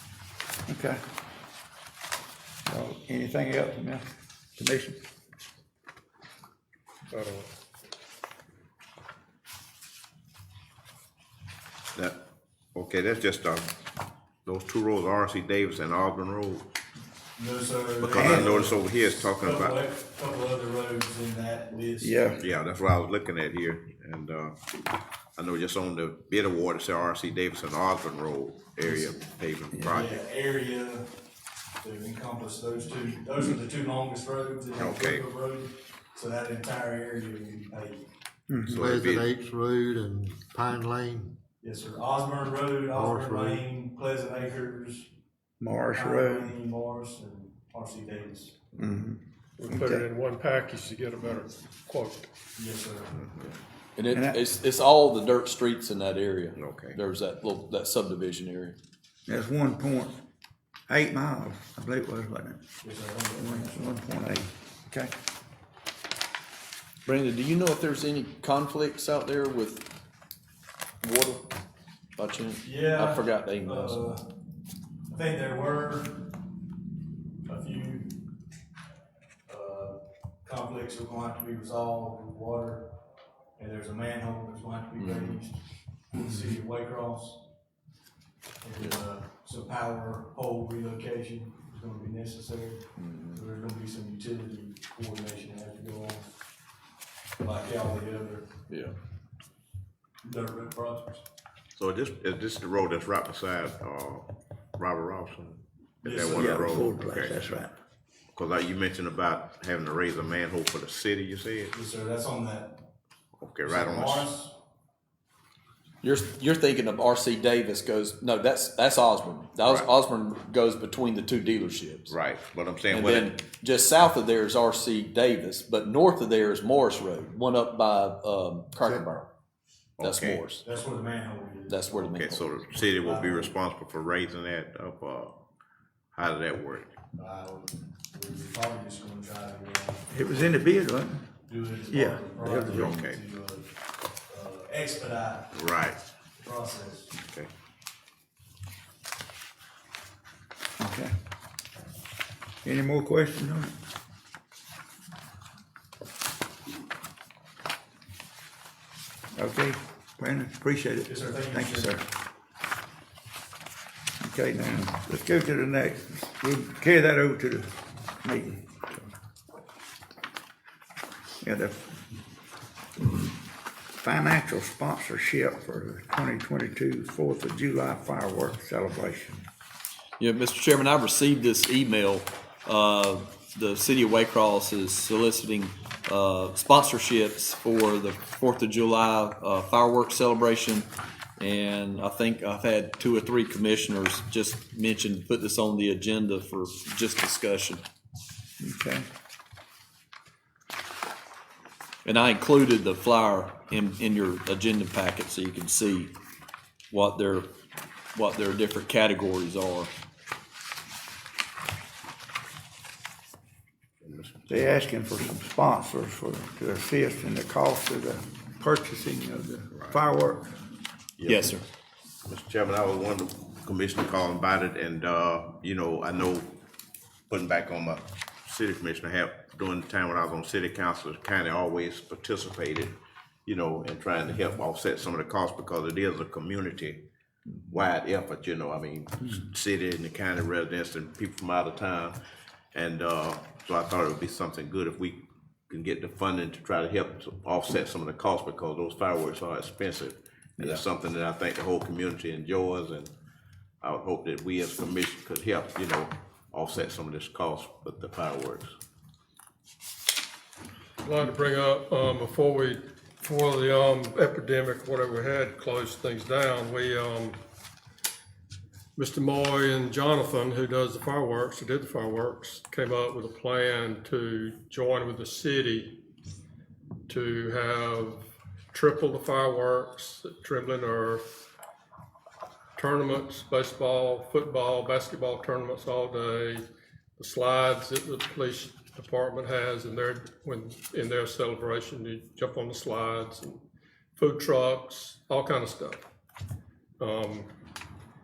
Okay. Well, Anything else, man? Commission? That, okay, that's just, um, those two roads, R.C. Davis and Auburn Road, No, sir. because I And noticed over here it's talking Couple, about, of- couple other roads in that list. Yeah, yeah, that's what I was looking at here, and, uh, I know just on the bid award, it said R.C. Davis and Auburn Road area paving Yeah, project. area to encompass those two, those are the two longest roads in the Okay. Cooper Road, so that entire area will be paved. So it'd Pleasant be, Apes Road and Pine Lane. Yes, sir, Osborne Road, Osborne Road. Lane, Pleasant Acres, Marsh Pine Road. Lane, Morris, and R.C. Davis. We put it in one package to get a better quote. Yes, sir. And it, And that- it's, it's all the dirt streets in that area. Okay. There's that little, that subdivision area. That's one point eight miles, I believe it was, wasn't Yes, sir. it? One point eight, okay. Brandon, do you know if there's any conflicts out there with water by chance? Yeah. I forgot the emails. Uh, I think there were a few, uh, conflicts that were going to have to be resolved with water. And there's a manhole that's going to have to be Mm-hmm. raised in the city of Waycross. And, uh, some power pole relocation is gonna be necessary. Mm-hmm. So there's gonna be some utility coordination that has to go on, like all the other Yeah. dirt road projects. so this, is this the road that's right beside, uh, Robert Robson? Is Yes, that sir. one Yeah, of the Ford roads? Place, Okay, that's right. cause like you mentioned about having to raise a manhole for the city, you said? Yes, sir, that's on that. Okay, right on the, Morris, You're, you're thinking of RC Davis goes, no, that's, that's Osborne. That was, Right. Osborne goes between the two dealerships. right, but I'm saying, And what it- then just south of there is RC Davis, but north of there is Morris Road, one up by, um, Cracker Barrel. That's Okay. Morris. that's where the manhole is. That's where the main. Okay, so the city will be responsible for raising that up, uh, how does that work? I would, we're probably just gonna try to uh, It was in the bid, wasn't it? do it as Yeah, part of the yeah, project okay. to, uh, uh, expedite Right, the process. okay. Okay. Any more questions on it? Okay, Brandon, appreciate it. Yes, sir. Thank you, Thank you, sir. sir. Okay, now, let's go to the next, we'll carry that over to the meeting. Yeah, the financial sponsorship for the 2022 Fourth of July fireworks celebration. Yeah, Mr. Chairman, I've received this email. Uh, The city of Waycross is soliciting uh, sponsorships for the Fourth of July uh, fireworks celebration. And I think I've had two or three commissioners just mention, put this on the agenda for just discussion. Okay, And I included the flyer in, in your agenda packet so you can see what their, what their different categories are. they asking for some sponsors for, to assist in the cost of the purchasing of the fireworks. Yes, sir. Mr. Chairman, I was one of the commissioners calling about it, and, uh, you know, I know, putting back on my city commissioner hat, during the time when I was on city council, the county always participated, you know, in trying to help offset some of the costs, because it is a community-wide effort, you know, I mean, city and the county residents and people from out of town. And, uh, so I thought it would be something good if we can get the funding to try to help to offset some of the costs, because those fireworks are expensive. And it's something that I think the whole community enjoys, and I would hope that we as commission could help, you know, offset some of this cost with the fireworks. I'd like to bring up, um, before we, before the, um, epidemic, whatever we had, closed things down, we, um, Mr. Moy and Jonathan, who does the fireworks, who did the fireworks, came up with a plan to join with the city to have triple the fireworks at Trembling Earth, tournaments, baseball, football, basketball tournaments all day, the slides that the police department has in their, when, in their celebration, you jump on the slides, and food trucks, all kind of stuff. Um,